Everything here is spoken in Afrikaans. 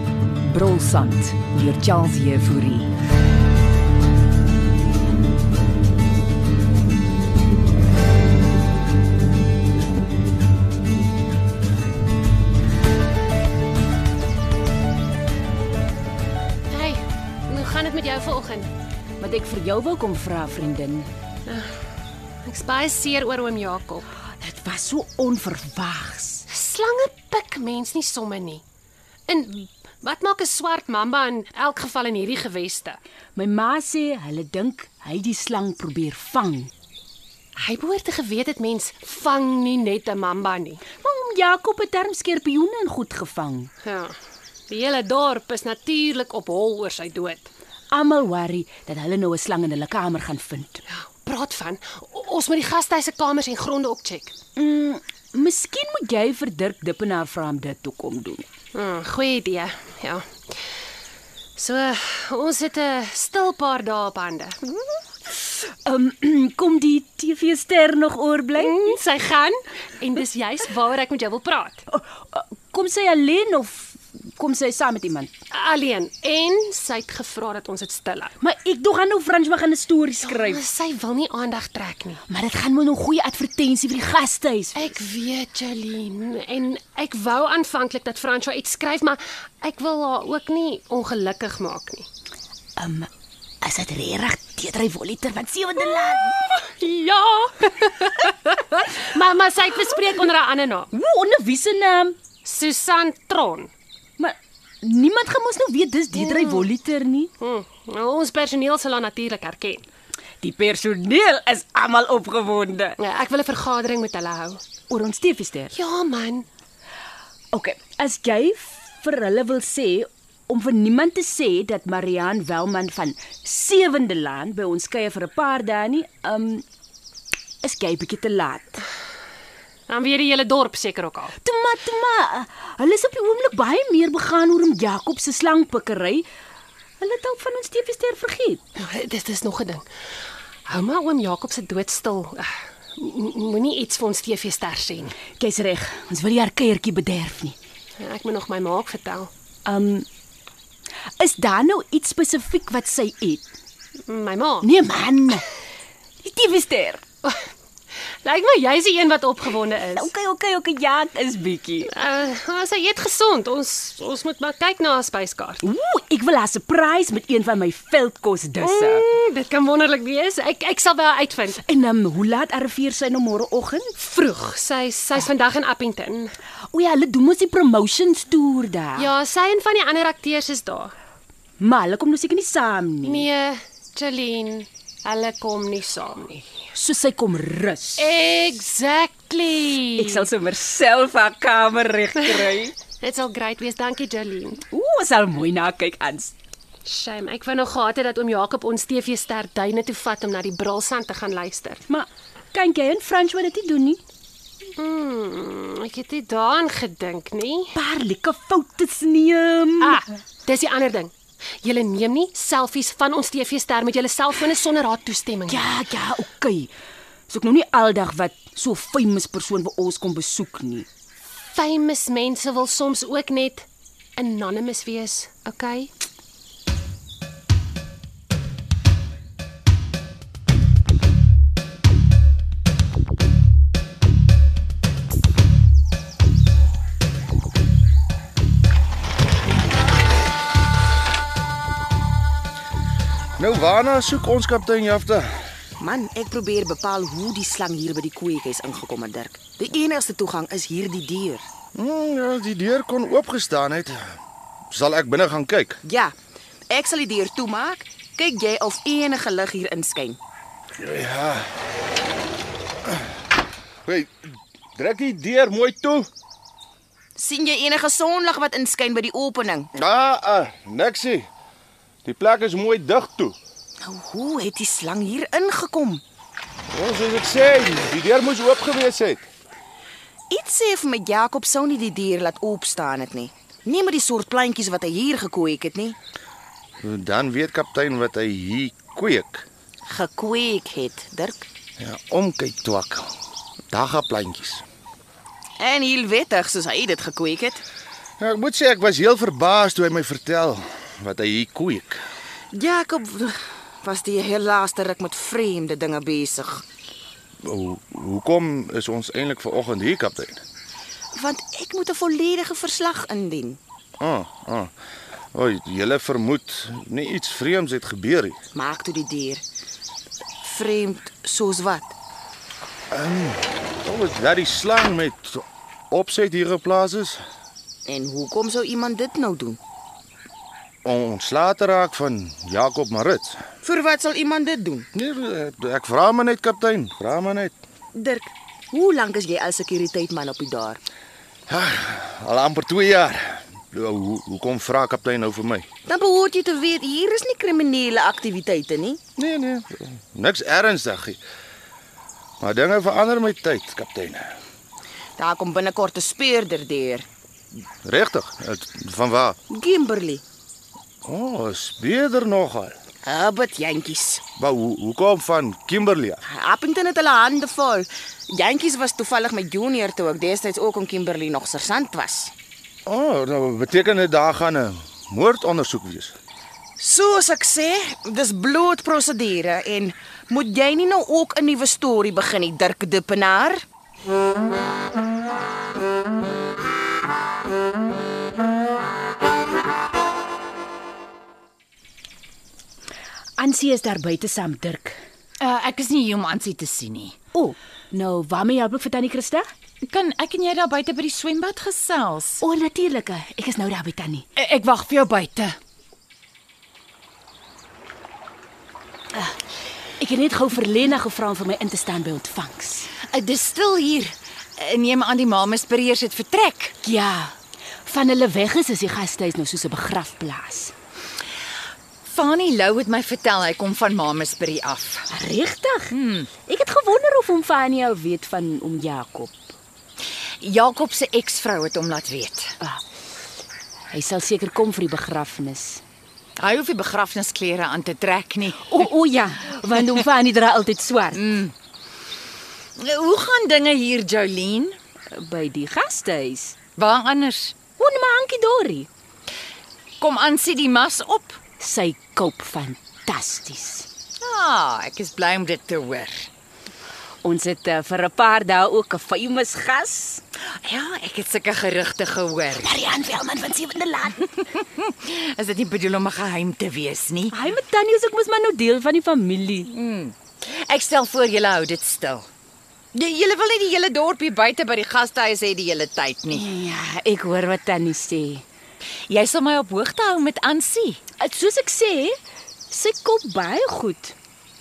Brolsand deur Charles Euphorie. Hey, en hoe gaan dit met jou vanoggend? Wat ek vir jou wou kom vra, vriendin. Ek's baie seer oor oom Jakob. Dit was so onverwags. Slange pik mens nie somme nie. En wat maak 'n swart mamba in elk geval in hierdie geweste? My ma sê hulle dink hy die slang probeer vang. Hy behoort te geweet het mens vang nie net 'n mamba nie. Maar om Jakob het term skerpioene in goed gevang. Ja. Die hele dorp is natuurlik op hol oor sy dood. Almal worry dat hulle nou 'n slang in hulle kamer gaan vind. Praat van, o- ons moet die gastehuis se kamers en gronde opcheck. Mm, miskien moet jy vir Dirk Dippenaar vra om dit toe kom doen. Hmm, goeie idee. Ja. So, ons het 'n stil paar dae op hande. Um kom die TV-ster nog oorbly? Mm, sy gaan en dis juis waaroor ek met jou wil praat. O, o, Kom sy alleen of kom sy saam met iemand? Alleen en sy het gevra dat ons dit stil hou. Oh, Maar ek dog aan hoe Frans mag 'n storie skryf. Sy wil nie aandag trek nie. Maar dit gaan moet 'n goeie advertensie vir die gastehuis. Ek weet, Jeline, en ek wou aanvanklik dat Franswa iets skryf, maar ek wil haar ook nie ongelukkig maak nie. Um, is dit regtig teedryf liter van sewende land? Ja. maar maar sy het bespreek onder haar ander naam, Hoe onder wie se naam? Susan Tron. Maar niemand gaan mos nou weet dis teedryf liter nie. Hm. nou, Ons personeel sal haar natuurlik herken. Die personeel is almal opgewonde Ja, ek wil 'n vergadering met hulle hou. oor ons TV-ster. Ja, man. Okay, as jy vir hulle wil sê om vir niemand te sê dat Marian Welman van Sewende Land by ons kuier vir 'n paar dae nie, um is jy bietjie te laat. Dan weer die hele dorp seker ook al. Tma tma. Hulle is op die oomblik baie meer begaan oor om Jakob se slangpikkery. Hulle het al van ons teefester vergeet. Nou, Dis dis nog 'n ding. Hou maar oom Jakob se dood stil. Eh, mo- Moenie iets vir ons TV-ster sê nie. Jy's reg. Ons wil nie haar kuiertjie bederf nie. Ja, Ek moet nog my maak vertel. Um Is daar nou iets spesifiek wat sy eet? My ma. Nee man. Die teefester. Lyk my jy's die een wat opgewonde is. Okay, okay, okay, ja, dit is bietjie. Uh, sy eet gesond. Ons ons moet maar kyk na haar spyskaart. Ooh, ek wil haar surprise met een van my veldkosdisse. Mm. Mm, dit kan wonderlik wees. Ek ek sal wel uitvind. En um, hoe laat arriveer sy nou môreoggend? Vroeg. Sy sy's vandag in Appington. O ja, hulle doen mos die promotions toer daar. Ja. Ja, sy en van die ander akteurs is daar. Maar hulle kom nou seker nie saam nie. Nee, Jeline, hulle kom nie saam nie. So sy kom rus. Exactly. Ek sal sommer self haar kamer regkry. Dit sal great wees. Dankie, Jeline. Ooh, ons sal mooi na kyk ans. Shame. Ek wou nog gehad het dat oom Jakob ons TV-ster duine toe vat om na die Brulsand te gaan luister. Maar kan jy in Frans wat dit nie doen nie? Hmm, ek het nie daaraan gedink nie. Paar lekker foute sneem. Ah, dis die ander ding. Julle neem nie selfies van ons TV-ster met julle selfone sonder haar toestemming nie. Ja, ja, okay. Soek nou nie aldag wat so famous persoon by ons kom besoek nie. Famous mense wil soms ook net anonymous wees, okay? Nou waarna soek ons kaptein Jafta? Man, ek probeer bepaal hoe die slang hier by die koeiek is ingekom het, Dirk. Die enigste toegang is hier die deur. Hmm, ja, die deur kon oopgestaan het. Sal ek binne gaan kyk? Ja. Ek sal die deur toemaak. Kyk jy of enige lig hier inskyn. Ja. Hey, druk die deur mooi toe. sien jy enige sonlig wat inskyn by die opening? Ah, ah niksie. Die plek is mooi dig toe. Nou, hoe het die slang hier ingekom? Ons soos ek sê, die deur moes oop gewees het. Iets sê vir my Jakob sou nie die dier laat opstaan het nie. Nie met die soort plantjies wat hy hier gekweek het nie. Dan weet kaptein wat hy hier kweek. Gekweek het, Dirk. Ja, omkyk twak. Dagga plantjies. En heel wettig soos hy dit gekweek het. Ja, ek moet sê ek was heel verbaas toe hy my vertel wat hy hier kweek. Jakob was die heel laaste ruk met vreemde dinge besig. Ho hoekom is ons eintlik ver oggend hier kaptein? Want ek moet 'n volledige verslag indien. Ah, ah. O, julle vermoed nie iets vreemds het gebeur nie. Maak toe die dier. Vreemd soos wat? Kom dit dat die slang met opset hier geplaas is En hoekom sou iemand dit nou doen? om ontslae te raak van Jakob Marits. Vir wat sal iemand dit doen? Nee, ek vra maar net kaptein, vra maar net. Dirk, hoe lank is jy al sekuriteitman op die daar? Ja, Al amper 2 jaar. Nou, Hoe hoekom vra kaptein nou vir my? Dan behoort jy te weet hier is nie kriminele aktiwiteite nie. Nee, nee, niks ernstig nie. Maar dinge verander met tyd, kaptein. Daar kom binnekort 'n speurder deur. Regtig? Van waar? Gimberley. O, oh, speeder nogal. Hubbard jantjies. Maar hoe hoekom van Kimberley? af? Appington het hulle hande vol. Jantjies was toevallig my junior toe ek destyds ook in Kimberley nog sersant was. O, oh, nou beteken dit daar gaan 'n moordondersoek wees. Soos ek sê, dis bloot prosedure en moet jy nie nou ook 'n nuwe storie begin nie, Dirk Dupenaar? Ansie is daar buite saam Dirk. Uh, ek is nie hier om Ansie te sien nie. O, oh, nou waarmee help ek vir tannie Christa? Kan ek en jy daar buite by die swembad gesels? Eh, O, oh, natuurlik. Ek is nou daar by tannie. Ek wag vir jou buite. Ek het net gou vir Lena gevra om vir my in te staan by ontvangs. Uh, dis stil hier. Uh, neem aan die mames pereers het vertrek. Ja. Van hulle weg is is die gastehuis nou soos 'n begrafplaas. Fani Lou het my vertel hy kom van mames perie af. Regtig? Hmm. Ek het gewonder of hom Fanny al weet van om Jakob. Jakob se eksvrou het hom laat weet. Hy sal seker kom vir die begrafnis. Hy hoef nie begrafnisklere aan te trek nie. O oh, o oh, ja, want hom Fanny dra altyd swart mm. Uh, Hoe gaan dinge hier, Jolene? by die gastehuis. Waar anders? Oom Mankie Dorie. Kom Ansie die mas op. Sy koop fantasties. Ah, ek is bly om dit te hoor. Ons het uh, vir 'n paar dae ook 'n famous gas, Ja, ek het sulke gerugte gehoor. Marian Velman van Sewende Land. Is dit nie bedoel om 'n geheim te wees nie? Hy met Tannie is ek mos maar nou deel van die familie. Ek stel voor julle hou dit stil. Nee, Julle wil nie die hele dorpie buite by die gastehuis hê die hele tyd nie. Ja, ek hoor wat Tannie sê. Jy sal my op hoogte hou met Ansie. Het Eh, soos ek sê, sy koop baie goed.